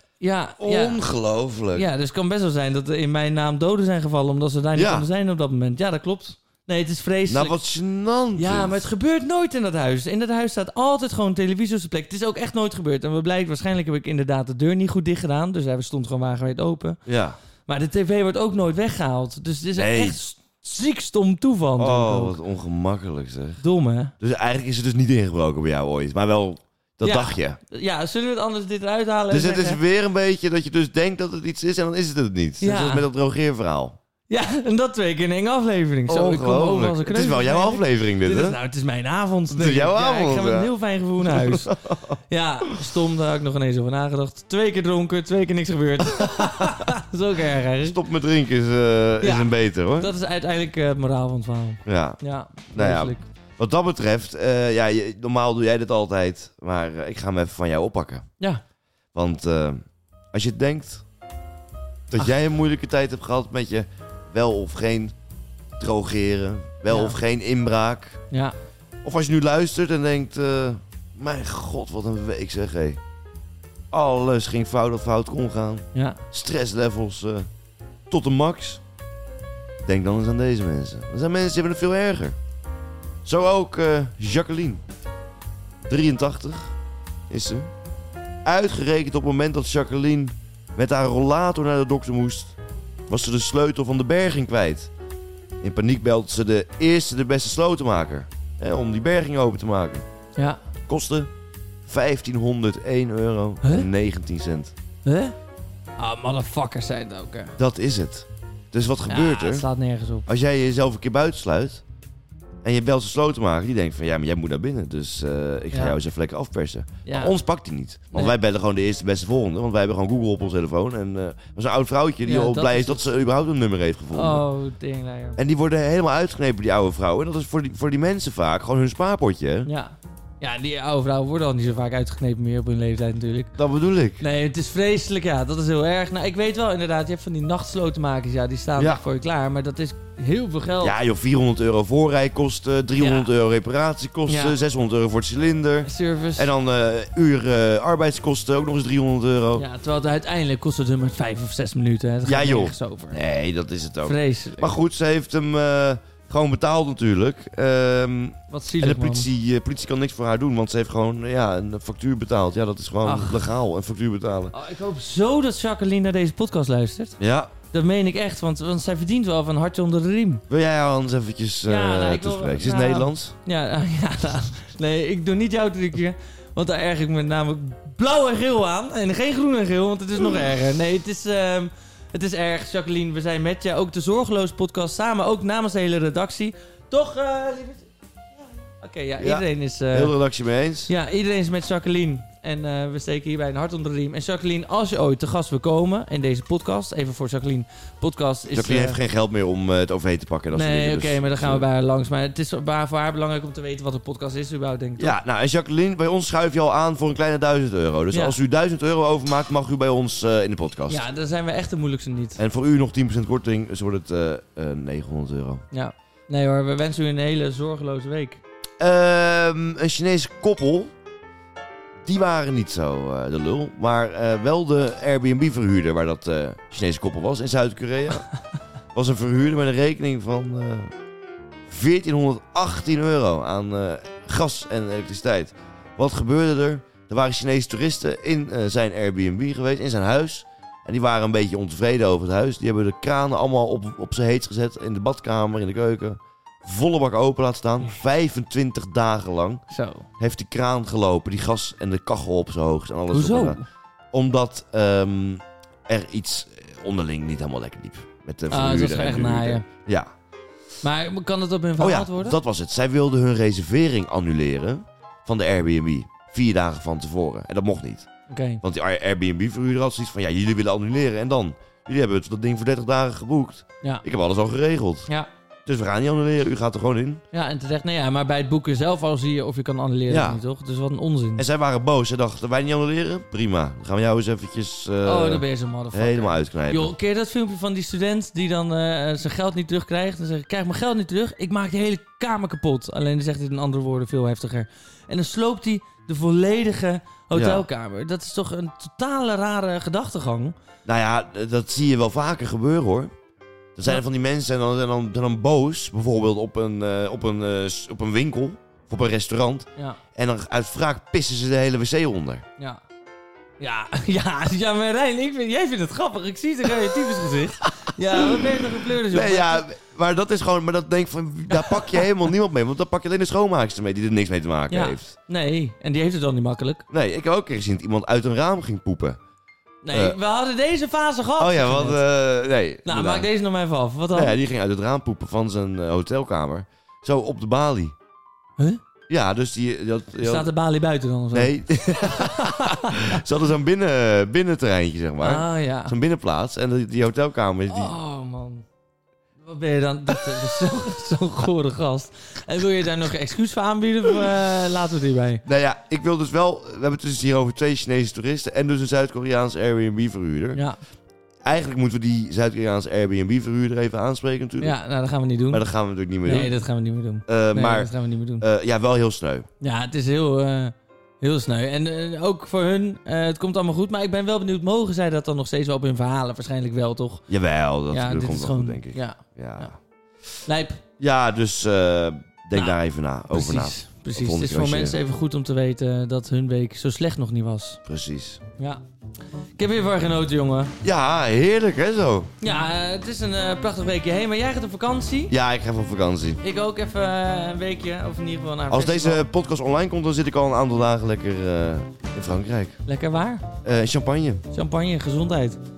ja, ja. ongelooflijk. Ja, dus het kan best wel zijn dat er in mijn naam doden zijn gevallen... omdat ze daar niet Ja. konden zijn op dat moment. Ja, dat klopt. Nee, het is vreselijk. Nou, wat gênant. Ja, dit. maar het gebeurt nooit in dat huis. In dat huis staat altijd gewoon televisie op zijn plek. Het is ook echt nooit gebeurd. En wat blijkt, waarschijnlijk heb ik inderdaad de deur niet goed dicht gedaan. Dus hij stond gewoon wagenwijd open. Ja. Maar de tv wordt ook nooit weggehaald. Dus het is Nee. echt s- ziek stom Oh, toeval. natuurlijk ook. wat ongemakkelijk zeg. Dom, hè? Dus eigenlijk is het dus niet ingebroken bij jou ooit. Maar wel, dat Ja. dacht je. Ja, zullen we het anders dit eruit halen? en Dus het is zeggen- weer een beetje dat je dus denkt dat het iets is en dan is het het niet. Ja. Net zoals met dat drogeerverhaal. Ja, en dat twee keer in één aflevering. Zo, ik kom overal als een Ongelooflijk. Het is wel jouw kneus. aflevering dit, Dit is, hè? nou, het is mijn avond. is denk ik. jouw Ja, Ik avond, ga met een ja. heel fijn gevoel naar huis. ja, stom, daar had ik nog ineens over nagedacht. Twee keer dronken, twee keer niks gebeurd. dat is ook erg eigenlijk. Stop met drinken is, eh, Ja. is een beter, hoor. Dat is uiteindelijk eh, het moraal van het verhaal. Ja. Ja, Nou ja. vreselijk. Wat dat betreft, eh, ja, je- normaal doe jij dit altijd. Maar eh, ik ga hem even van jou oppakken. Ja. Want eh, als je denkt dat jij een moeilijke tijd hebt gehad met je wel of geen drogeren, wel Ja. of geen inbraak. ja. Of als je nu luistert en denkt, eh, mijn god, wat een week zeg hé. Alles ging fout dat fout kon gaan. Ja, Stresslevels eh, tot de max. Denk dan eens aan deze mensen. Er zijn mensen die hebben het veel erger. Zo ook eh, Jacqueline. 83 is ze. Uitgerekend op het moment dat Jacqueline met haar rollator naar de dokter moest, was ze de sleutel van de berging kwijt. In paniek belde ze de eerste de beste slotenmaker hè, om die berging open te maken. ja. Kostte 1501 euro en 19 cent. Hè? Ah, motherfuckers zijn het ook, hè. Dat is het. Dus wat Ja, gebeurt Het er? slaat nergens op. Als jij jezelf een keer buitensluit en je belt zijn slotenmaker, die denkt van ja, maar jij moet naar binnen, dus eh, ik ga Ja. jou eens even lekker afpersen. Ja. Maar ons pakt hij niet. Want Nee. wij bellen gewoon de eerste beste volgende, want wij hebben gewoon Google op ons telefoon. En eh dat is een oud vrouwtje die Ja, al dat blij is is dat ze überhaupt een nummer heeft gevonden. Oh, dingleier. En die worden helemaal uitgeknepen, die oude vrouwen. En dat is voor die, voor die mensen vaak gewoon hun spaarpotje. hè? Ja. Ja, die oude vrouwen worden al niet zo vaak uitgeknepen meer op hun leeftijd natuurlijk. Dat bedoel ik. Nee, het is vreselijk, ja. Dat is heel erg. Nou, ik weet wel inderdaad, je hebt van die nachtslotenmakers, ja, die staan Ja. nog voor je klaar. Maar dat is heel veel geld. Ja joh, 400 euro voorrijkosten, 300 Ja. euro reparatiekosten, Ja. 600 euro voor het cilinder. Service. En dan eh, uur eh, arbeidskosten, ook nog eens 300 euro. Ja, terwijl het uiteindelijk kost het hun maar vijf of zes minuten. Hè. Dat Ja, gaat joh. nergens over. Nee, dat is het ook. Vreselijk. Maar goed, ze heeft hem eh, gewoon betaald natuurlijk. Ehm, Wat en zielig, de politie, eh, politie kan niks voor haar doen, want ze heeft gewoon ja, een factuur betaald. Ja, dat is gewoon Ach. legaal, een factuur betalen. man. Oh, ik hoop zo dat Jacqueline naar deze podcast luistert. Ja, Dat meen ik echt, want, want zij verdient wel van hartje onder de riem. wil jij haar anders eventjes eh Ja, nou, ik wil- toespreken? Ze is nou, Nederlands. Ja, ja nou, nee, ik doe niet jouw trucje. Want daar erg ik me namelijk blauw en geel aan. En geen groen en geel, want het is nog erger. Nee, het is, ehm, het is erg, Jacqueline. We zijn met je. Ook de Zorgeloos Podcast samen, ook namens de hele redactie. Toch, eh, lieverd? Ja. Oké, ja, Ja. iedereen is... eh, Heel de redactie mee eens. ja, iedereen is met Jacqueline. En eh, we steken hierbij een hart onder de riem. En Jacqueline, als je ooit te gast wil komen in deze podcast... Even voor Jacqueline, podcast is... Jacqueline eh, heeft geen geld meer om eh, het OV te pakken. en Dat soort Nee, dingen, oké, dus- maar dan gaan we bij haar langs. Maar het is voor haar- voor haar belangrijk om te weten wat een podcast is überhaupt, denk ik. Ja, nou en Jacqueline, bij ons schuif je al aan voor een kleine 1000 euro. Dus Ja. als u 1000 euro overmaakt, mag u bij ons eh, in de podcast. Ja, daar zijn we echt de moeilijkste niet. En voor u nog 10% korting, dus wordt het eh, eh, 900 euro. Ja. Nee hoor, we wensen u een hele zorgeloze week. Ehm, een Chinese koppel. Die waren niet zo eh, de lul. Maar eh, wel de Airbnb-verhuurder waar dat eh, Chinese koppel was in Zuid-Korea. was een verhuurder met een rekening van eh 1418 euro aan eh, gas en elektriciteit. Wat gebeurde er? Er waren Chinese toeristen in eh, zijn Airbnb geweest, in zijn huis. En die waren een beetje ontevreden over het huis. Die hebben de kranen allemaal op, op zijn heets gezet. In de badkamer, in de keuken. Volle bak open laten staan. 25 dagen lang Zo. heeft die kraan gelopen. Die gas en de kachel op zijn hoogst. En alles op eh, en Hoezo? Ah, aan. Omdat ehm, er iets eh, onderling niet helemaal lekker liep. Met de Ah, dat verhuurder is en echt huurder. naaien. Ja. Maar kan dat op hun Oh verhaald ja, worden? dat was het. Zij wilden hun reservering annuleren van de Airbnb. Vier dagen van tevoren. En dat mocht niet. Oké. Want die Airbnb-verhuurder had zoiets van... Ja, jullie willen annuleren. En dan? Jullie hebben het- dat ding voor 30 dagen geboekt. Ja. Ik heb alles al geregeld. Ja. Dus we gaan niet annuleren. U gaat er gewoon in. ja, en terecht. Nee, ja, maar bij het boeken zelf al zie je of je kan annuleren Ja. of niet, toch? Dus wat een onzin. En zij waren boos. Zij dachten, wij niet annuleren? Prima. Dan gaan we jou eens eventjes... eh, oh, dan ben je zo'n motherfucker. helemaal uitknijpen. Joh, ken je dat filmpje van die student die dan eh, zijn geld niet terugkrijgt? Dan zegt hij, krijg mijn geld niet terug, ik maak de hele kamer kapot. Alleen dan zegt hij het in andere woorden veel heftiger. En dan sloopt hij de volledige hotelkamer. Dat is toch een totale rare gedachtegang? Nou ja, d- dat zie je wel vaker gebeuren hoor. Er zijn Ja. van die mensen en dan, en dan, en dan boos, bijvoorbeeld op een, eh, op, een, eh, s- op een winkel of op een restaurant. Ja, En dan uit wraak pissen ze de hele wc onder. ja. Ja, ja, ja maar Rijn, ik vind, jij vindt het grappig. Ik zie het in je typisch gezicht. Ja, wat ben je toch een pleuris, joh. Nee, ja, maar dat is gewoon, maar dat denk ik van, daar pak je helemaal niemand mee. Want daar pak je alleen de schoonmaakster mee die er niks mee te maken Ja. heeft. Nee, en die heeft het dan niet makkelijk. Nee, ik heb ook een keer gezien dat iemand uit een raam ging poepen. Nee, Eh. we hadden deze fase gehad. oh ja, zeg je wat, net. eh nee. Nou, inderdaad. maak deze nog maar even af. Wat dan? Ja, die ging uit het raam poepen van zijn eh, hotelkamer. Zo op de balie. Huh? Ja, dus die... die had- die had- Staat de balie buiten dan of zo? Nee. ze hadden zo'n binnen, binnenterreintje, zeg maar. Ah ja. Zo'n binnenplaats. En die, die hotelkamer is die... Oh man. Wat ben je dan? Dat dat is zo- zo'n gore gast. En wil je daar nog een excuus voor aanbieden? Of, eh, laten we het hierbij. Nou ja, ik wil dus wel... We hebben het dus hier over twee Chinese toeristen... en dus een Zuid-Koreaans Airbnb-verhuurder. Ja, Eigenlijk moeten we die Zuid-Koreaans Airbnb-verhuurder even aanspreken natuurlijk. ja nou, dat gaan we niet doen. Maar dat gaan we natuurlijk niet meer nee, doen. dat gaan we niet meer doen. Eh, Nee, maar dat gaan we niet meer doen. eh, ja, wel heel sneu. Ja, het is heel, eh, heel sneu. En eh, ook voor hun, eh, het komt allemaal goed. Maar ik ben wel benieuwd, mogen zij dat dan nog steeds wel op hun verhalen? Waarschijnlijk wel, toch? Jawel, dat, ja, dat komt wel goed, denk ik. Ja, Ja, ja. lijp. dus eh, denk Nou, daar even na, over na. Precies. Precies. Volgende Het is keer voor als je- mensen even goed om te weten dat hun week zo slecht nog niet was. Precies. Ja. Ik heb weer voor genoten, jongen. Ja, heerlijk hè zo. Ja, eh, het is een eh, prachtig weekje heen, maar jij gaat op vakantie. Ja, ik ga even op vakantie. Ik ook even eh, een weekje, of in ieder geval naar een Als festival. deze podcast online komt, dan zit ik al een aantal dagen lekker eh, in Frankrijk. Lekker waar? Eh, in champagne, Champagne, gezondheid.